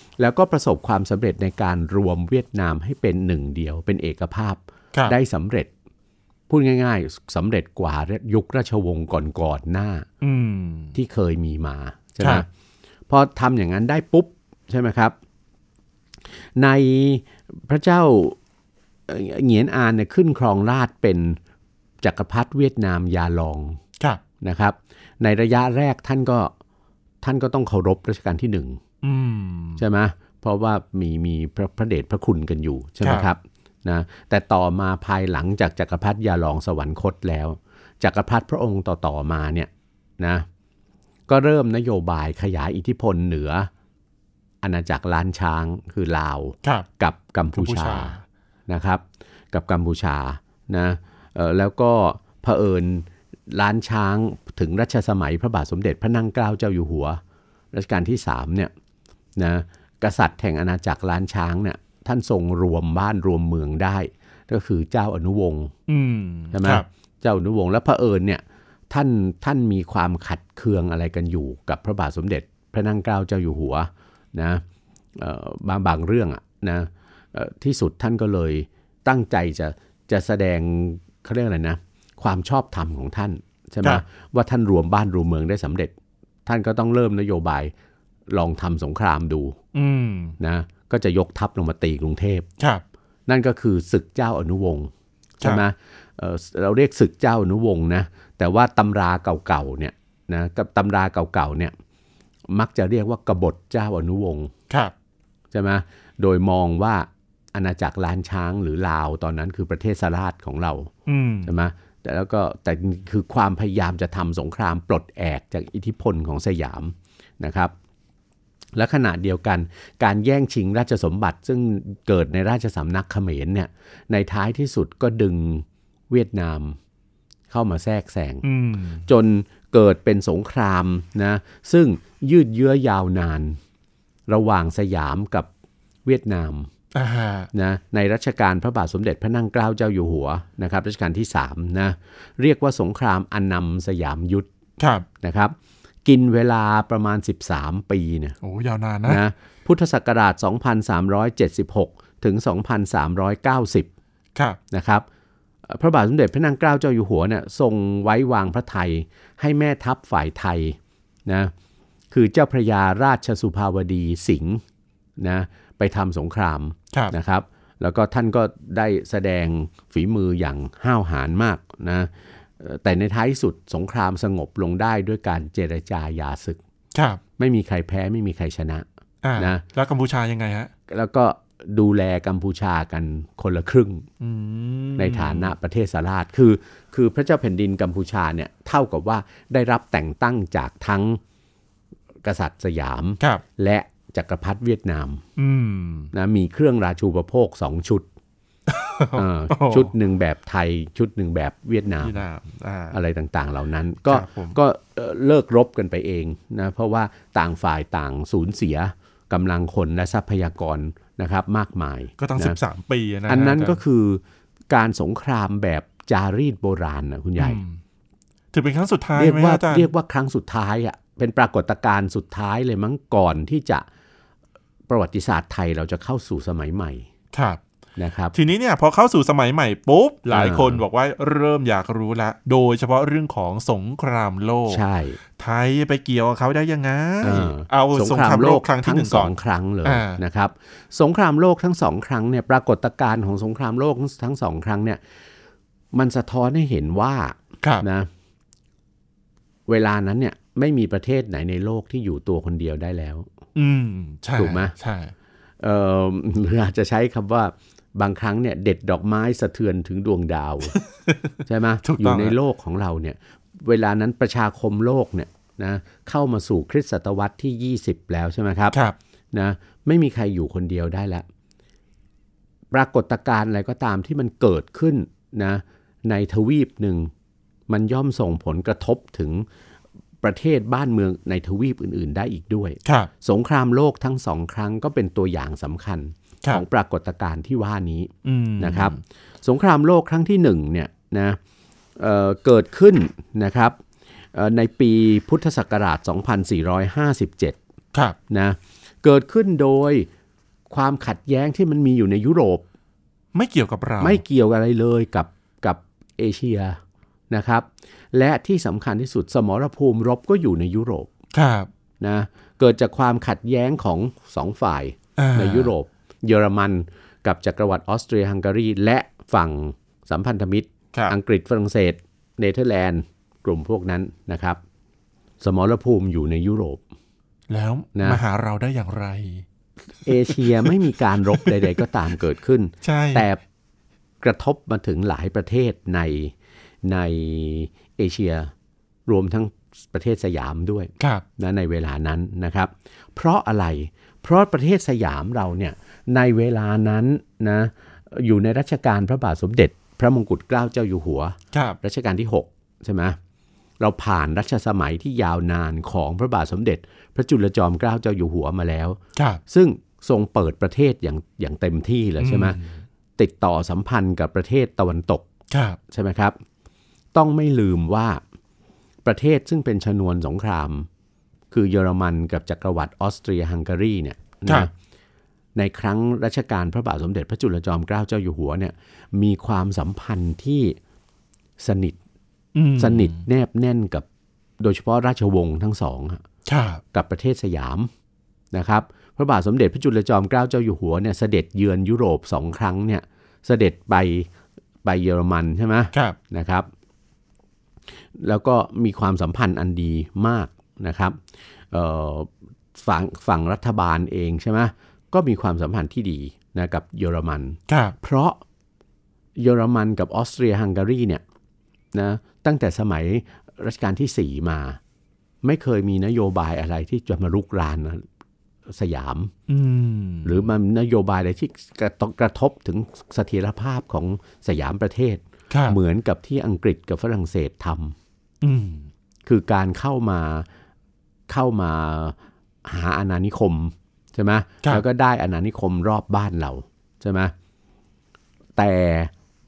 แล้วก็ประสบความสำเร็จในการรวมเวียดนามให้เป็นหนึ่งเดียว เป็นเอกภาพ ครับ ได้สำเร็จ พูดง่ายๆสำเร็จกว่ายุคราชวงศ์ก่อนๆหน้า อืม ที่เคยมีมาใช่คไหม รับ พอทำอย่างนั้นได้ปุ๊บใช่ไหมครับ ในพระเจ้าเอ่อเหงียนอานเนี่ยขึ้นครองราชย์เป็นจักรพรรดิเวียดนามยาลอง ครับ นะครับ ในระยะแรกท่านก็ท่านก็ต้องเคารพรัชกาลที่หนึ่ง อืม ใช่ไหมเพราะว่ามีมีพระพระเดชพระคุณกันอยู่ใช่ไหม ครับ ครับนะแต่ต่อมาภายหลังจากจักรพรรดิยาลองสวรรคตแล้วจักรพรรดิพระองค์ต่อๆมาเนี่ยนะก็เริ่มนโยบายขยายอิทธิพลเหนือ อาณาจักรล้านช้างคือลาว ครับ กับกัมพูชา นะครับกับกัมพูชานะเอ่อแล้วก็เผอิญล้านช้างถึงรัชสมัยพระบาทสมเด็จพระนั่งเกล้าเจ้าอยู่หัว รัชกาลที่3เนี่ยนะกษัตริย์แห่งอาณาจักรล้านช้างเนี่ยท่านทรงรวมบ้านรวมเมืองได้ ก็คือเจ้าอนุวงศ์ อืม ใช่ไหม ครับ เจ้าอนุวงศ์และเผอิญเนี่ยท่านท่านมีความขัดเคืองอะไรกันอยู่กับพระบาทสมเด็จพระนั่งเกล้าเจ้าอยู่หัวนะเอ่อบางบางเรื่องอะนะ เอ่อที่สุดท่านก็เลยตั้งใจจะจะแสดงเขาเรียกอะไรนะ ความชอบธรรมของท่านใช่ไหมว่าท่านรวมบ้านรวมเมืองได้สำเร็จ ท่านก็ต้องเริ่มนโยบายลองทำสงครามดู อืม นะก็จะยกทัพลงมาตีกรุงเทพ ครับ นั่นก็คือศึกเจ้าอนุวงศ์ใช่ไหมเอ่อเราเรียกศึกเจ้าอนุวงศ์นะแต่ว่าตำราเก่าๆเนี่ยนะกับตำราเก่าๆเนี่ยมักจะเรียกว่ากบฏเจ้าอนุวงศ์ ครับ ใช่ไหมโดยมองว่าอาณาจักรล้านช้างหรือลาวตอนนั้นคือประเทศสราชของเรา อืม ใช่ไหมแต่แล้วก็แต่คือความพยายามจะทำสงครามปลดแอกจากอิทธิพลของสยามนะครับ และขณะเดียวกันการแย่งชิงราชสมบัติซึ่งเกิดในราชสำนักเขมรเนี่ยในท้ายที่สุดก็ดึงเวียดนามเข้ามาแทรกแซง อืม จนเกิดเป็นสงครามนะซึ่งยืดเยื้อยาวนาน ระหว่างสยามกับเวียดนาม อ่าฮะ นะในรัชกาลพระบาทสมเด็จพระนั่งเกล้าเจ้าอยู่หัวนะครับรัชกาลที่3นะเรียกว่าสงครามอันนำสยามยุทธ ครับ นะครับ กินเวลาประมาณ 13 ปีเนย โอ้ยาวนานนะ นะพุทธศักราช 2376 ถึง 2390 ครับ นะครับเอ่อพระบาทสมเด็จพระนางเกล้าเจ้าอยู่หัวเนี่ยทรงไว้วางพระไทยให้แม่ทัพฝ่ายไทยนะคือเจ้าพระยาราชสุภาวดีสิงห์นะไปทำสงคราม ครับ นะครับ แล้วก็ท่านก็ได้แสดงฝีมืออย่างห้าวหาญมากนะเอ่อแต่ในท้ายสุดสงครามสงบลงได้ด้วยการเจรจาหยาศึก ครับ ไม่มีใครแพ้ไม่มีใครชนะ อ่า นะ แล้วกัมพูชายังไงฮะ แล้วก็ดูแลกัมพูชากันคนละครึ่ง อืม ในฐานะประเทศสาราชคือคือพระเจ้าแผ่นดินกัมพูชาเนี่ยเท่ากับว่าได้รับแต่งตั้งจากทั้งกษัตริย์สยาม ครับ และจักรพรรดิเวียดนาม อืม นะมีเครื่องราชูปโภคสอง ชุดเออชุดหนึ่งแบบไทยชุดหนึ่งแบบเวียดนาม ที่นามอ่า อะไรต่างๆ เหล่านั้น ก็ ครับผม ก็เอ่อเลิกรบกันไปเองนะเพราะว่าต่างฝ่ายต่างสูญเสียกำลังคนและทรัพยากรนะครับมากมาย ก็ตั้ง นะ สิบสามปีนะ อันนั้นก็ าจารย์ คือการสงครามแบบจารีตโบราณนะคุณใหญ่ อืมถือเป็นครั้งสุดท้าย เรียก ไหม ว่า อาจารย์ เรียกว่าครั้งสุดท้ายอ่ะเป็นปรากฏการณ์สุดท้ายเลยมั้งก่อนที่จะ ประวัติศาสตร์ไทยเราจะเข้าสู่สมัยใหม่ ครับ นะครับ ทีนี้เนี่ยพอเข้าสู่สมัยใหม่ปุ๊บ หลาย อ่า คนบอกว่าเริ่มอยากรู้ละ โดยเฉพาะเรื่องของสงครามโลก ใช่ ไทยไปเกี่ยวกับเขาได้ยังไง เออ เอาสงครามโลกครั้งที่หนึ่ง ส ก่ อ อน งครั้งเลย อ่าน นะครับ สงครามโลกทั้งสองครั้งเนี่ยปรากฏการณ์ของสงครามโลกทั้งสองครั้งเนี่ยมันสะท้อนให้เห็นว่า ครับ นะเวลานั้นเนี่ยไม่มีประเทศไหนในโลกที่อยู่ตัวคนเดียวได้แล้ว อืมใช่ ถูกไหม ใช่ เอ่อ หรืออาจจะใช้คำว่าบางครั้งเนี่ยเด็ดดอกไม้สะเทือนถึงดวงดาว ใช่ไหม ถูก อ ต้อยู่ ง ใน ฮะ โลกของเราเนี่ยเวลานั้นประชาคมโลกเนี่ยนะเข้ามาสู่คริสตศตวรรษที่ 20 แล้วใช่ไหมครับ ครับ นะไม่มีใครอยู่คนเดียวได้แล้วปรากฏการณ์อะไรก็ตามที่มันเกิดขึ้นนะในทวีปหนึ่ง มันย่อมส่งผลกระทบถึงประเทศบ้านเมืองในทวีปอื่น ๆ ได้อีกด้วย ครับ สงครามโลกทั้งสองครั้งก็เป็นตัวอย่างสำคัญ ครั ข บ องปรากฏการณ์ที่ว่านี้ อืม นะครับ สงครามโลกครั้งที่หนึ่งเนี่ยนะเอ่อเกิดขึ้นนะครับเอ่อในปีพุทธศักราช 2457 ครับ นะเกิดขึ้นโดยความขัดแย้งที่มันมีอยู่ในยุโรป ไม่เกี่ยวกับเรา ไม่เกี่ยวอะไรเลยกับกับเอเชียนะครับ และที่สำคัญที่สุดสมรภูมิรบก็อยู่ในยุโรป ครับ นะเกิดจากความขัดแย้งของสองฝ่าย อ่า ในยุโรป เยอรมันกับจักรวรรดิออสเตรียฮังการี และฝั่งสัมพันธมิตร ครับ อังกฤษฝรั่งเศส เนเธอร์แลนด์ กลุ่มพวกนั้นนะครับ สมรภูมิอยู่ในยุโรป แล้ว นะ มาหาเราได้อย่างไร เอเชีย ไม่มีการรบใด ๆ ก็ตามเกิดขึ้น ใช่ แต่กระทบมาถึงหลายประเทศในในเอเชียรวมทั้งประเทศสยามด้วย ครับ นะในเวลานั้นนะครับ เพราะอะไร เพราะประเทศสยามเราเนี่ยในเวลานั้นนะอยู่ในรัชกาลพระบาทสมเด็จ พระมงกุฎเกล้าเจ้าอยู่หัว ครับ รัชกาลที่ 6 ใช่ไหมเราผ่านรัชสมัยที่ยาวนานของพระบาทสมเด็จ พระจุลจอมเกล้าเจ้าอยู่หัวมาแล้ว ครับ ซึ่งทรงเปิดประเทศอย่างอย่างเต็มที่เลยใช่ไหมติดต่อสัมพันธ์กับประเทศตะวันตก ครับ ใช่ไหมครับ ต้องไม่ลืมว่าประเทศซึ่งเป็นชนวนสงคราม คือเยอรมันกับจักรวรรดิออสเตรียฮังการีเนี่ย ครั นะ บ ในครั้งรัชกาลพระบาทสมเด็จพระจุลจอมเกล้าเจ้าอยู่หัวเนี่ยมีความสัมพันธ์ที่สนิท อืม สนิทแนบแน่นกับโดยเฉพาะราชวงศ์ทั้งสองอะ ครับ กับประเทศสยามนะครับพระบาทสมเด็จพระจุลจอมเกล้าเจ้าอยู่หัวเนี่ยเสด็จเยือนยุโรปสองครั้งเนี่ยเสด็จไปไปเยอรมันใช่ไหม ครับ นะครับ แล้วก็มีความสัมพันธ์อันดีมากนะครับเอ่อฝั่งฝั่งรัฐบาลเองใช่ไหมก็มีความสัมพันธ์ที่ดีนะกับเยอรมัน ครับ เพราะเยอรมันกับออสเตรียฮังการีเนี่ยนะตั้งแต่สมัยรัชกาลที่ 4 มา ไม่เคยมีนโยบายอะไรที่จะมารุกรานสยาม อืม หรือมันนโยบายอะไรที่กระทบกระทบถึงเสถียรภาพของสยามประเทศ ครับ เหมือนกับที่อังกฤษกับฝรั่งเศสทำ อืม คือการเข้ามาเข้ามาหาอาณานิคมใช่ไหม ครับ แล้วก็ได้อาณานิคมรอบบ้านเราใช่ไหมแต่